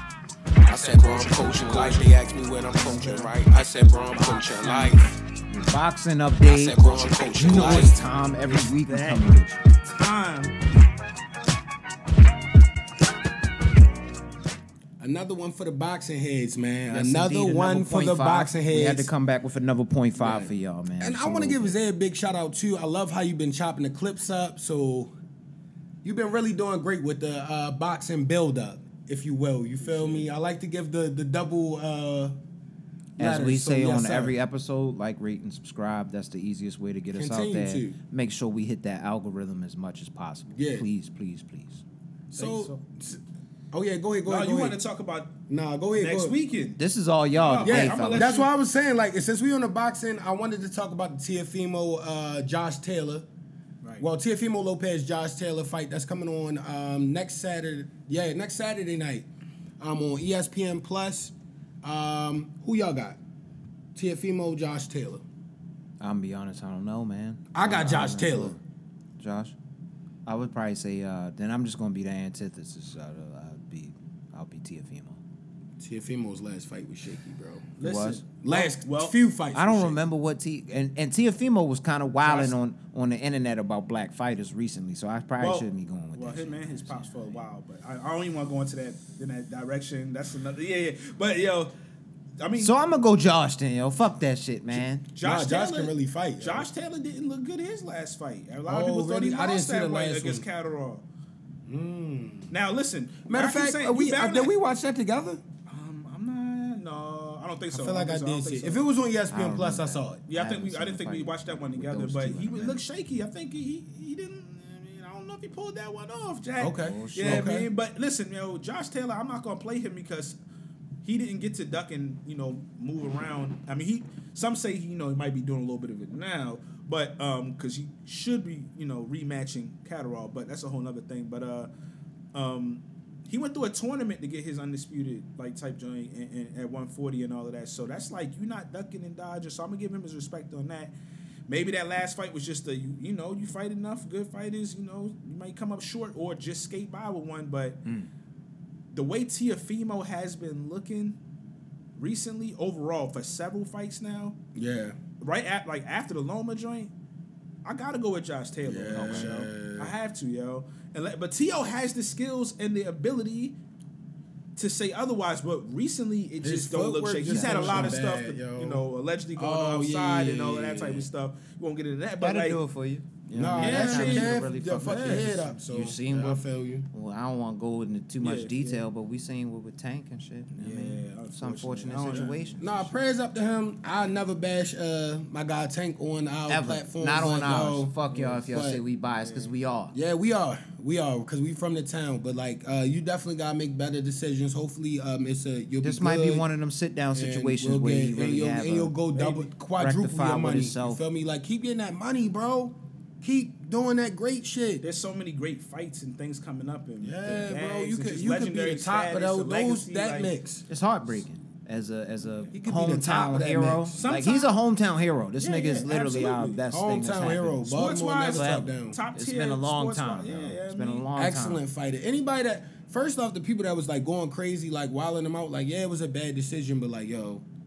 I said, bro, I'm coaching life. They asked me what I'm coaching, right? I said, bro, I'm coaching life. Boxing I update. said, bro, I'm coaching You know life. it's time every week. we come with you. Time. Another one for the boxing heads, man. Yes, Another indeed, one for the 0.5. boxing heads. We had to come back with another point five for y'all, man. And I So want to we'll give Zay a big shout out too. I love how you've been chopping the clips up. So you've been really doing great with the uh, boxing build up, if you will. You feel me? I like to give the the double. Uh, As letters. we So, say yes, on sir. every episode, like, rate, and subscribe. That's the easiest way to get us out Continue there. to. Make sure we hit that algorithm as much as possible. Yeah. Please, please, please. you So, so- s- oh yeah, go ahead, go No, ahead. you go want to ahead. talk about Nah, go ahead. next go ahead. weekend? This is all y'all. Oh, today, yeah, I'ma fellas. let That's why I was saying, like, since we on the boxing, I wanted to talk about the Tiafimo uh, Josh Taylor. Right. Well, Tiafimo Lopez Josh Taylor fight that's coming on um, next Saturday. Yeah, next Saturday night. Um, on ESPN Plus. Um, who y'all got? Tiafimo Josh Taylor. I'm gonna be honest. I don't know, man. I got don't Josh know. Taylor. Josh, I would probably say uh, then I'm just gonna be the antithesis. I'll, I'll be, I'll be E Tiafimo. Tiafimo's last fight was shaky, bro. Listen, was. Last well, few fights. I were don't shaky. remember what T and and Tiafimo was kind of wilding Josh- on on the internet about black fighters recently, so I probably well, shouldn't be going with well, that. him shit. and his pops for a while, but I, I don't even want to go into that in that direction. That's another. Yeah, yeah. But yo, I mean, So I'm gonna go Josh then, yo. Fuck that shit, man. Josh, Nah, Taylor, Josh can really fight, yo. Josh Taylor didn't look good his last fight. A lot Oh, of people thought he really? I lost didn't see that the fight last against one. Catterall. Now listen, Matter I of keep fact, saying, are we, uh, you bound did to- we watch that together? Um, I'm not. No, I don't think so. I feel like I, don't think did so, see don't it. think If so. it was on E I don't ESPN Plus, I remember saw that. it. Yeah, I, I think we. haven't I seen the didn't think we fight watched that one with together, those but two in he a was- minute. looked shaky. I think he he, he didn't. I mean, I don't know if he pulled that one off, Jack. Okay. yeah, Oh, shit. I Okay. mean, but listen, yo, Josh Taylor, I'm not gonna play him because he didn't get to duck and you know move around. I mean, he some say you know he might be doing a little bit of it now, but um, because he should be you know rematching Catterall, but that's a whole nother thing. But uh, um, he went through a tournament to get his undisputed like type joint and, and, at 140 and all of that. So that's like you not ducking and dodging. So I'm gonna give him his respect on that. Maybe that last fight was just a you, you know you fight enough good fighters you know you might come up short or just skate by with one. But the way Tiafimo has been looking recently overall for several fights now, Yeah. right at like after the Loma joint, I gotta go with Josh Taylor. Yo. I have to, yo. And let, but Tio has the skills and the ability to say otherwise. But recently, it His just don't look footwork shaky. just He's had a don't lot of look stuff, bad, that, yo. you know, allegedly going on Oh, yeah, outside yeah, and all of yeah, that type yeah. of stuff. We won't get into that, but That'll like, do it for you. You know what Nah, I mean? Yeah, that That shit shit shit can really the fuck fuck with your us. head up. So You seen yeah, I what- feel you. Well, I don't want to go into too much Yeah, detail, but we seen what with Tank and shit. I mean, Yeah, it's unfortunate. unfortunate I don't- situations. Nah, and shit. prayers up to him. I never bash uh my guy Tank on our Ever. platform. Not on ours. y'all. Fuck y'all if y'all but- say we biased, because we are. Yeah, we are. We are because we from the town. But like, uh, you definitely gotta make better decisions. Hopefully, um, it's a you'll This be might be good, one of them sit down and situations we'll where get- you and really you'll, have and you'll a, go double quadruple rectify your with money. You itself. feel me? Like keep getting that money, bro. Keep doing that great shit. there's so many great fights and things coming up. And Yeah, the bro. bags You and could just you could be legendary the top of status, the those, those legacy, that like- mix. it's heartbreaking. As a as a He could be the top of hometown that hero, mix. like he's a hometown hero. This Yeah, nigga is yeah, literally our absolutely. best thing that's Hometown happened. hero. Sports Baltimore never wise, stopped forever. down. Top It's tier been a long sports time. wise. bro. Yeah, yeah, It's I been a mean- long time. excellent fighter. Anybody that first off the people that was like going crazy, like wilding him out, like yeah, it was a bad decision, but like yo,